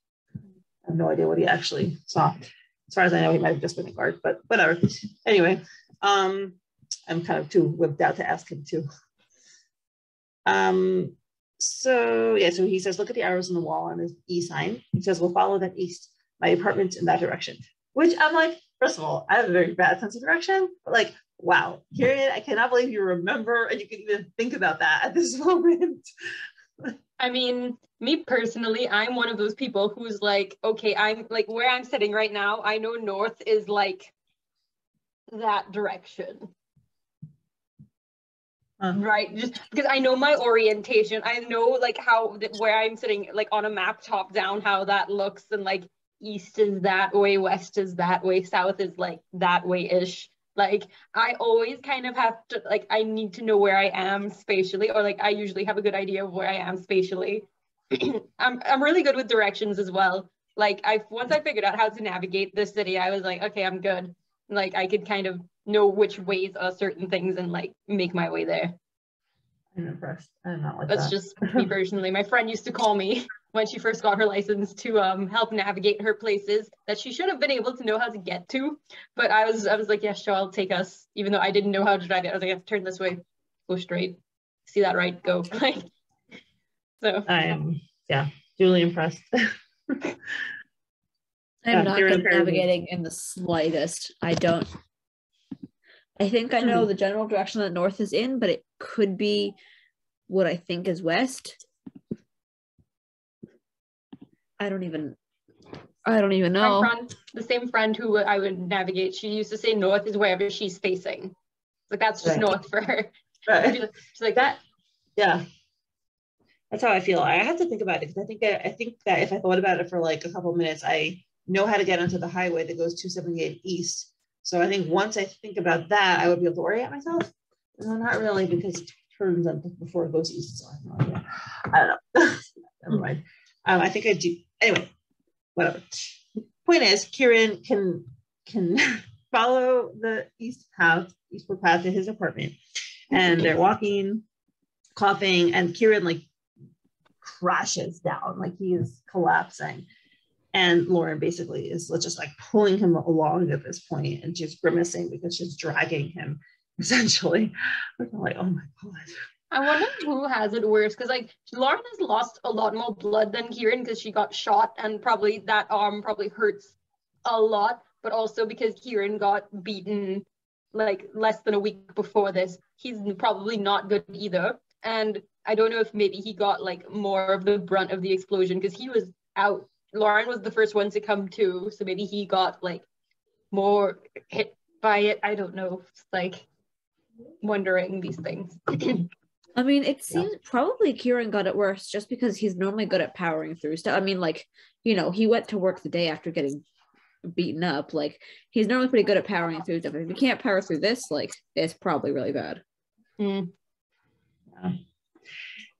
I have no idea what he actually saw. As far as I know, he might have just been a guard, but whatever. Anyway, um, I'm kind of too whipped out to ask him too. Um, so yeah, so he says, look at the arrows on the wall on his E sign. He says, we'll follow that east. My apartment's in that direction. Which I'm like, first of all, I have a very bad sense of direction, but like, wow, Kieran, I cannot believe you remember and you can even think about that at this moment. I mean, me personally, I'm one of those people who's like, okay, I'm like where I'm sitting right now, I know north is like that direction. Uh, Right, just because I know my orientation, I know like how where I'm sitting, like on a map, top down, how that looks, and like east is that way, west is that way, south is like that way ish. Like I always kind of have to like I need to know where I am spatially, or like I usually have a good idea of where I am spatially. I'm I'm really good with directions as well. Like I once I figured out how to navigate the city, I was like, okay, I'm good. Like I could kind of know which ways are certain things and like make my way there. I'm impressed. I'm not like That's that. just me personally. My friend used to call me when she first got her license to um help navigate her places that she should have been able to know how to get to. But I was I was like, yeah, sure, I'll take us, even though I didn't know how to drive it. I was like, I have to turn this way, go straight, see that right, go. Like so I am, yeah, duly impressed. I'm Yeah, not you're good at navigating in the slightest. I don't. I think I know the general direction that north is in, but it could be what I think is west. I don't even. I don't even know. friend, the same friend who I would navigate, she used to say north is wherever she's facing. Like that's just Right. north for her. Right. She's like that. Yeah. That's how I feel. I have to think about it because I think I, I think that if I thought about it for like a couple of minutes, I know how to get onto the highway that goes 278 east. So I think once I think about that, I would be able to orient myself. No, not really, because it turns on before it goes east. So I have no idea. I don't know. Never mind. Um, I think I do. Anyway, whatever. Point is, Kieran can can follow the east path, eastward path to his apartment, and they're walking, coughing, and Kieran like crashes down, like he is collapsing. And Lauren basically is just like pulling him along at this point and just grimacing because she's dragging him essentially. I'm like, oh my God. I wonder who has it worse because like Lauren has lost a lot more blood than Kieran because she got shot and probably that arm probably hurts a lot, but also because Kieran got beaten like less than a week before this. He's probably not good either. And I don't know if maybe he got like more of the brunt of the explosion because he was out. Lauren was the first one to come to, so maybe he got like more hit by it. I don't know. It's like wondering these things. I mean, it Yeah. seems probably Kieran got it worse just because he's normally good at powering through stuff. I mean, like, you know, he went to work the day after getting beaten up. Like, he's normally pretty good at powering through stuff. If you can't power through this, like, it's probably really bad. Mm.